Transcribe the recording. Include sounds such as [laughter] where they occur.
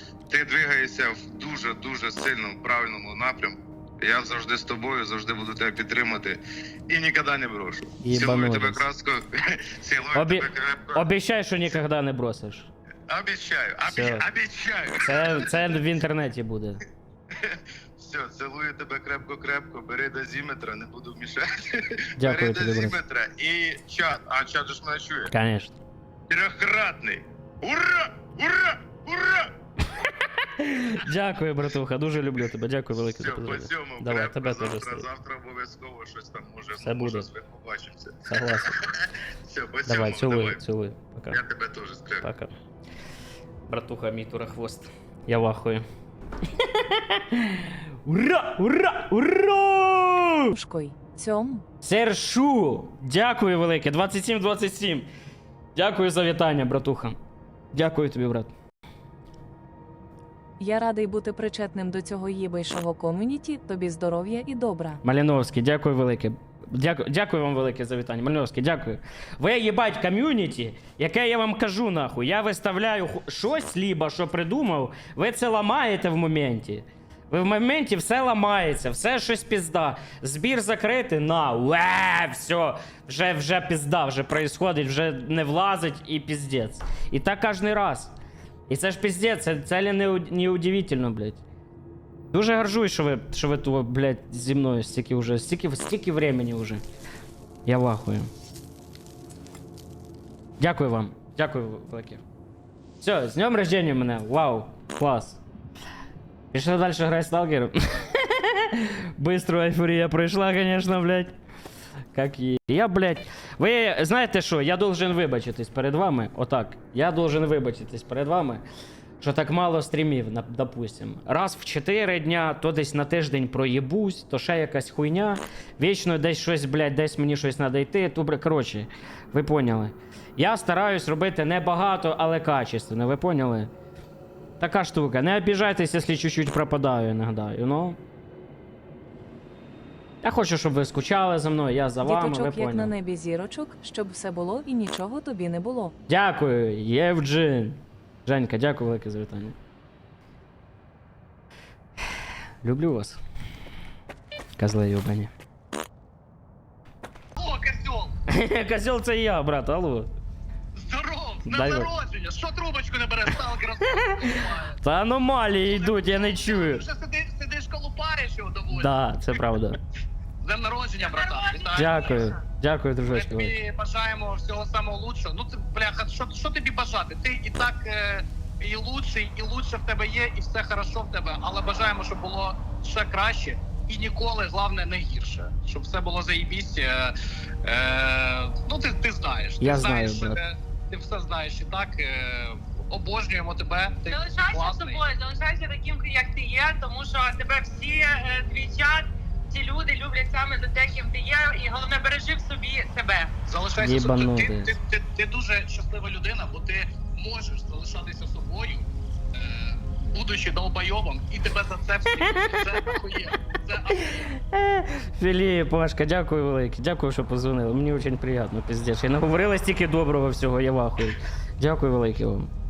Ти двигаєшся в дуже дуже сильному правильному напрямку. Я завжди з тобою, завжди буду тебе підтримати і ніколи не брошу. Цілую тебе краско, [laughs] цілую Обі- тебе крепко. Що ніколи не бросиш. Всё. обі... обіцяю. Це, це в інтернеті буде. [laughs] Все, цілую тебе крепко-крепко, бери дозіметра, не буду мішати. [laughs] Дякую бери тобі, брат. дозіметра і чат, а чат же ж мене чує. Конечно. Трьохкратний. Ура! Ура! Дякую, братуха, дуже люблю тебе. Дякую велике Все, за по цьому, Давай, тебе теж завтра, стоїть. завтра обов'язково щось там може, Все може, буде. побачимося. Согласен. [laughs] Все, по Давай, цьому, цілую, давай. цілую. Пока. Я тебе теж скрепку. Пока. Братуха, мій турахвост. Я вахую. [laughs] ура! Ура! Ура! Пушкой. Цьому. Сершу! Дякую велике. 27-27. Дякую за вітання, братуха. Дякую тобі, брат. Я радий бути причетним до цього їбейшого ком'юніті. Тобі здоров'я і добра. Маліновський, дякую велике. Дякую, дякую вам велике за вітання. Маліновський, дякую. Ви їбать ком'юніті, яке я вам кажу нахуй. Я виставляю щось лібо, що придумав, ви це ламаєте в моменті. Ви в моменті все ламається, все щось пізда. Збір закритий, на, уе, все, вже, вже пізда, вже происходить, вже не влазить і піздець. І так кожен раз. І це ж піздець, це це не, не удивительно, блядь. Дуже горжусь, що ви, що ви тут, блядь, зі мною стільки вже. Стільки стільки времени вже. Я вахую. Дякую вам. Дякую, велике. Все, з днем рождения мене. Вау, клас. Пішли далі грати сталкером. [laughs] Быстро я пройшла, конечно, блядь. Как и... Я, блядь... Ви знаєте що? Я должен вибачитись перед вами. Отак. Я должен вибачитись перед вами. Що так мало стрімів, допустим. Раз в 4 дня, то десь на тиждень проїбусь, то ще якась хуйня. Вічно десь щось, блядь, десь мені щось треба йти. То, коротше, ви поняли. Я стараюсь робити небагато, але качественно, ви поняли? Така штука. Не обіжайтесь, якщо чуть-чуть пропадаю іноді, you know? Я хочу, щоб ви скучали за мною, я за вами, ви Діточок, як на небі зірочок, щоб все було і нічого тобі не було. Дякую, Євджин. Женька, дякую велике за вітання. Люблю вас. Козли йобані. О, козьол! [laughs] Козел це я, брат, алло. Здоров! З Дай днем народження! Що трубочку не бере сталкера? [laughs] Та аномалії йдуть, я не Ти чую. вже сидиш, сидиш колупаєш його доволі. Да, це правда. [laughs] З днем народження, братан. Вітаю. Дякую. Дякую, Ми тобі бажаємо всього самого лучшого. Ну це бляха, що, що тобі бажати? Ти і так е, і лучший, і лучше в тебе є, і все хорошо в тебе, але бажаємо, щоб було ще краще. І ніколи, головне, не гірше. Щоб все було заєбісь. Е, е, ну, ти, ти знаєш. Ти Я знаєш, знаю, брат. е, ти все знаєш і так. Е, обожнюємо тебе. Ти Залишайся класний. собою, залишайся таким, як ти є, тому що тебе всі е, твій чат, ці люди люблять саме за те, ким ти є, і головне бережи в собі себе. Залишайся собою. Ти, ти, ти, ти дуже щаслива людина, бо ти можеш залишатися собою, е, будучи долбойовом, і тебе за це всі. Це. Філіп, Пашка, дякую велике. Дякую, що позвонили. Мені дуже приємно, піздець. Я наговорила стільки доброго всього, я вахую. Дякую велике вам.